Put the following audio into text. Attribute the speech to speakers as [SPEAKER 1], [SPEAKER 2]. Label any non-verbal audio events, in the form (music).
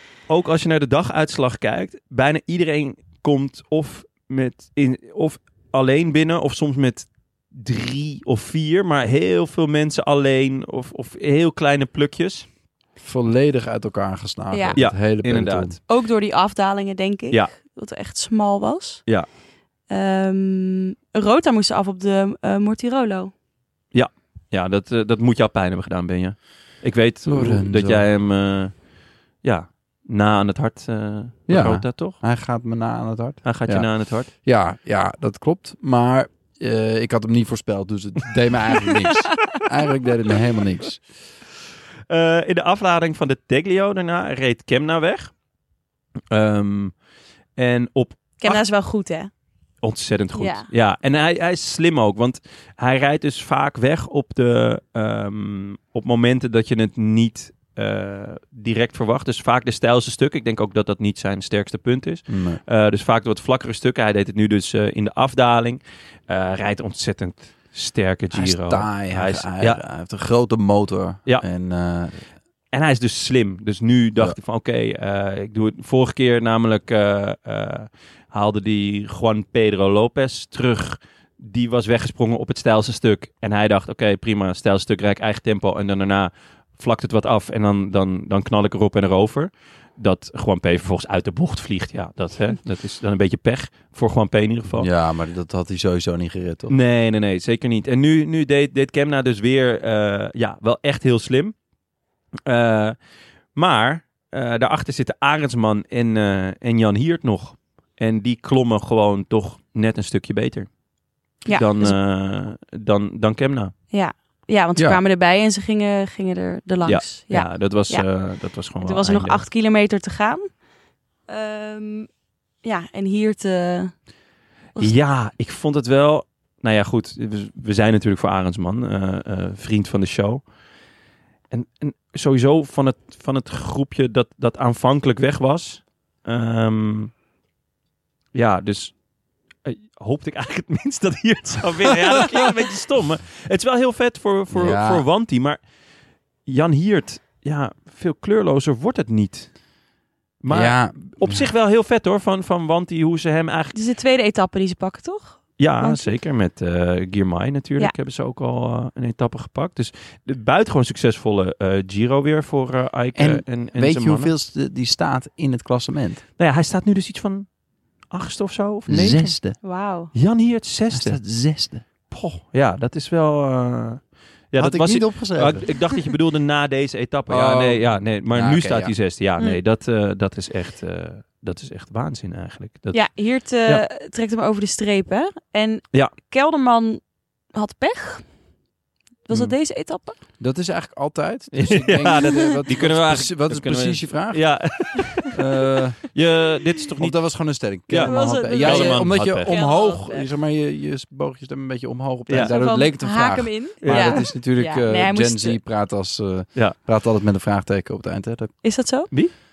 [SPEAKER 1] ook als je naar de daguitslag kijkt, bijna iedereen komt of, met in, of alleen binnen of soms met drie of vier, maar heel veel mensen alleen of, of heel kleine plukjes.
[SPEAKER 2] volledig uit elkaar geslagen.
[SPEAKER 3] Ja.
[SPEAKER 2] Het
[SPEAKER 1] Ja,
[SPEAKER 2] hele peloton.
[SPEAKER 1] inderdaad.
[SPEAKER 3] ook door die afdalingen, denk ik.
[SPEAKER 1] Ja.
[SPEAKER 3] Dat het echt smal was.
[SPEAKER 1] Ja.
[SPEAKER 3] Ehm, Rota moest af op de eh, Mortirolo.
[SPEAKER 1] Ja, dat, eh, dat moet jou pijn hebben gedaan, ben je. Ik weet
[SPEAKER 2] Lorenzo.
[SPEAKER 1] dat jij hem eh, ja, na aan het hart eh
[SPEAKER 2] Ja.
[SPEAKER 1] ja. dat toch?
[SPEAKER 2] Hij gaat me na aan het hart.
[SPEAKER 1] Hij gaat je
[SPEAKER 2] Ja.
[SPEAKER 1] na aan het hart.
[SPEAKER 2] Ja, ja dat klopt. Maar eh, ik had hem niet voorspeld, dus het deed me
[SPEAKER 3] (laughs)
[SPEAKER 2] eigenlijk niks. Eigenlijk deed het me helemaal niks.
[SPEAKER 1] Eh, in de aflading van de Teglio daarna reed Kemna weg. Ehm, en op
[SPEAKER 3] Kemna is wel goed, hè?
[SPEAKER 1] Ontzettend goed. Ja,
[SPEAKER 3] Ja.
[SPEAKER 1] en hij, hij is slim ook, want hij rijdt dus vaak weg op, de, ehm, op momenten dat je het niet eh, direct verwacht. Dus vaak de stijlste stukken. Ik denk ook dat dat niet zijn sterkste punt is. Eh, dus vaak de wat vlakkere stukken. Hij deed het nu dus eh, in de afdaling. Eh, rijdt ontzettend sterke
[SPEAKER 2] Hij is
[SPEAKER 1] Giro.
[SPEAKER 2] taai. Hij,
[SPEAKER 1] Hij is-
[SPEAKER 2] is- hij-
[SPEAKER 1] ja.
[SPEAKER 2] hij heeft een grote motor.
[SPEAKER 1] Ja.
[SPEAKER 2] En, eh,
[SPEAKER 1] En hij is dus slim. Dus nu dacht
[SPEAKER 2] Ja.
[SPEAKER 1] ik van oké, eh, ik doe het vorige keer namelijk eh, eh, haalde die Juan Pedro Lopez terug. Die was weggesprongen op het stijlste stuk. En hij dacht oké, prima, stijlste stuk, rijk eigen tempo. En dan daarna vlakt het wat af en dan, dan, dan knal ik erop en erover. dat Juan P. vervolgens uit de bocht vliegt. Ja, dat, hè, dat is dan een beetje pech voor Juan P. in ieder geval.
[SPEAKER 2] Ja, maar dat had hij sowieso niet gered, toch?
[SPEAKER 1] Nee, nee, nee, zeker niet. En nu, nu deed, deed Kemna dus weer, eh, ja, wel echt heel slim. Eh, maar eh, daarachter zitten Arendsman en, eh, en Jan Hiert nog. En die klommen gewoon toch net een stukje beter
[SPEAKER 3] Ja,
[SPEAKER 1] dan,
[SPEAKER 3] dus-
[SPEAKER 1] eh, dan, dan Kemna.
[SPEAKER 3] ja. ja, want ze
[SPEAKER 2] Ja.
[SPEAKER 3] kwamen erbij en ze gingen, gingen er, er langs. Ja,
[SPEAKER 1] Ja, dat, was,
[SPEAKER 3] Ja.
[SPEAKER 1] eh, dat was gewoon
[SPEAKER 3] Toen
[SPEAKER 1] wel
[SPEAKER 3] was er nog
[SPEAKER 1] einde.
[SPEAKER 3] acht kilometer te gaan. Ehm, ja, en hier te... Was-
[SPEAKER 1] Ja, ik vond het wel. Nou ja, goed. we- We zijn natuurlijk voor Arendsman, eh, eh, vriend van de show. En, en sowieso van het, van het groepje dat, dat aanvankelijk weg was. Ehm, ja, dus eh, hoopte ik eigenlijk het minst dat hier het zou winnen. Ja, dat klinkt een beetje stom. maar het is wel heel vet voor, voor,
[SPEAKER 2] Ja.
[SPEAKER 1] voor Wanti. Maar Jan Hiert, ja, veel kleurlozer wordt het niet. Maar
[SPEAKER 2] ja,
[SPEAKER 1] op zich wel heel vet hoor, van, van Wanti, hoe ze hem eigenlijk
[SPEAKER 3] Dit is de tweede etappe die ze pakken, toch?
[SPEAKER 1] ja,
[SPEAKER 3] Want-
[SPEAKER 1] zeker. Met eh Girmay natuurlijk
[SPEAKER 3] Ja.
[SPEAKER 1] hebben ze ook al eh, een etappe gepakt. Dus de buitengewoon succesvolle eh, Giro weer voor eh Eike en,
[SPEAKER 2] En
[SPEAKER 1] en, zijn
[SPEAKER 2] weet je
[SPEAKER 1] mannen.
[SPEAKER 2] hoeveel die staat in het klassement?
[SPEAKER 1] Nou ja, hij staat nu dus iets van achtste of zo, of negen.
[SPEAKER 2] Zesde.
[SPEAKER 3] Wauw.
[SPEAKER 1] Jan hier het
[SPEAKER 2] Hij
[SPEAKER 1] zesde.
[SPEAKER 2] staat zesde.
[SPEAKER 1] Poh, ja, dat is wel... eh, Ja,
[SPEAKER 2] Ja, had
[SPEAKER 1] dat
[SPEAKER 2] ik
[SPEAKER 1] was
[SPEAKER 2] niet
[SPEAKER 1] Ah,
[SPEAKER 2] opgeschreven.
[SPEAKER 1] ik, ik dacht
[SPEAKER 2] (laughs)
[SPEAKER 1] dat je bedoelde na deze etappe. Ja,
[SPEAKER 2] Oh.
[SPEAKER 1] nee, ja, nee. Maar
[SPEAKER 2] Ja,
[SPEAKER 1] nu
[SPEAKER 2] oké,
[SPEAKER 1] staat
[SPEAKER 2] ja.
[SPEAKER 1] hij zesde. Ja,
[SPEAKER 3] Hm.
[SPEAKER 1] nee, dat, eh, dat, is echt, eh, dat is echt waanzin eigenlijk. Dat,
[SPEAKER 3] Ja, hier te,
[SPEAKER 1] Ja.
[SPEAKER 3] trekt hem over de streep, hè? En
[SPEAKER 1] Ja.
[SPEAKER 3] Kelderman had pech. Was dat
[SPEAKER 1] Hmm.
[SPEAKER 3] deze etappe?
[SPEAKER 2] dat is
[SPEAKER 1] (laughs)
[SPEAKER 2] eigenlijk altijd.
[SPEAKER 1] Ja, dat-
[SPEAKER 2] eh, wat,
[SPEAKER 1] die kunnen we eigenlijk-
[SPEAKER 2] wat is precie- Wat is
[SPEAKER 1] dat kunnen we-
[SPEAKER 2] precies je vraag?
[SPEAKER 1] Ja, (laughs)
[SPEAKER 2] Eh,
[SPEAKER 1] je, dit is toch
[SPEAKER 2] Of
[SPEAKER 1] niet...
[SPEAKER 2] dat was gewoon een sterk.
[SPEAKER 1] Ja.
[SPEAKER 2] Kelderman
[SPEAKER 3] Was
[SPEAKER 2] had-
[SPEAKER 3] het-
[SPEAKER 2] ja,
[SPEAKER 1] Kelderman
[SPEAKER 2] ja, omdat
[SPEAKER 1] had
[SPEAKER 2] je
[SPEAKER 1] pech.
[SPEAKER 2] omhoog,
[SPEAKER 3] Kelderman had pech.
[SPEAKER 2] zeg maar, je, je boog je stem een beetje omhoog op.
[SPEAKER 1] Ja.
[SPEAKER 2] Ja. Daardoor
[SPEAKER 3] Zo van,
[SPEAKER 2] leek het een
[SPEAKER 3] haak
[SPEAKER 2] vraag.
[SPEAKER 3] hem in.
[SPEAKER 2] Maar
[SPEAKER 3] ja.
[SPEAKER 2] dat is natuurlijk,
[SPEAKER 3] Ja.
[SPEAKER 2] eh,
[SPEAKER 3] Nee, hij
[SPEAKER 2] Gen
[SPEAKER 3] moest-
[SPEAKER 2] Z praat, als, eh,
[SPEAKER 1] Ja.
[SPEAKER 2] praat altijd met een vraagteken op het eind. Hè? Dat,
[SPEAKER 3] Is dat zo?
[SPEAKER 2] eh,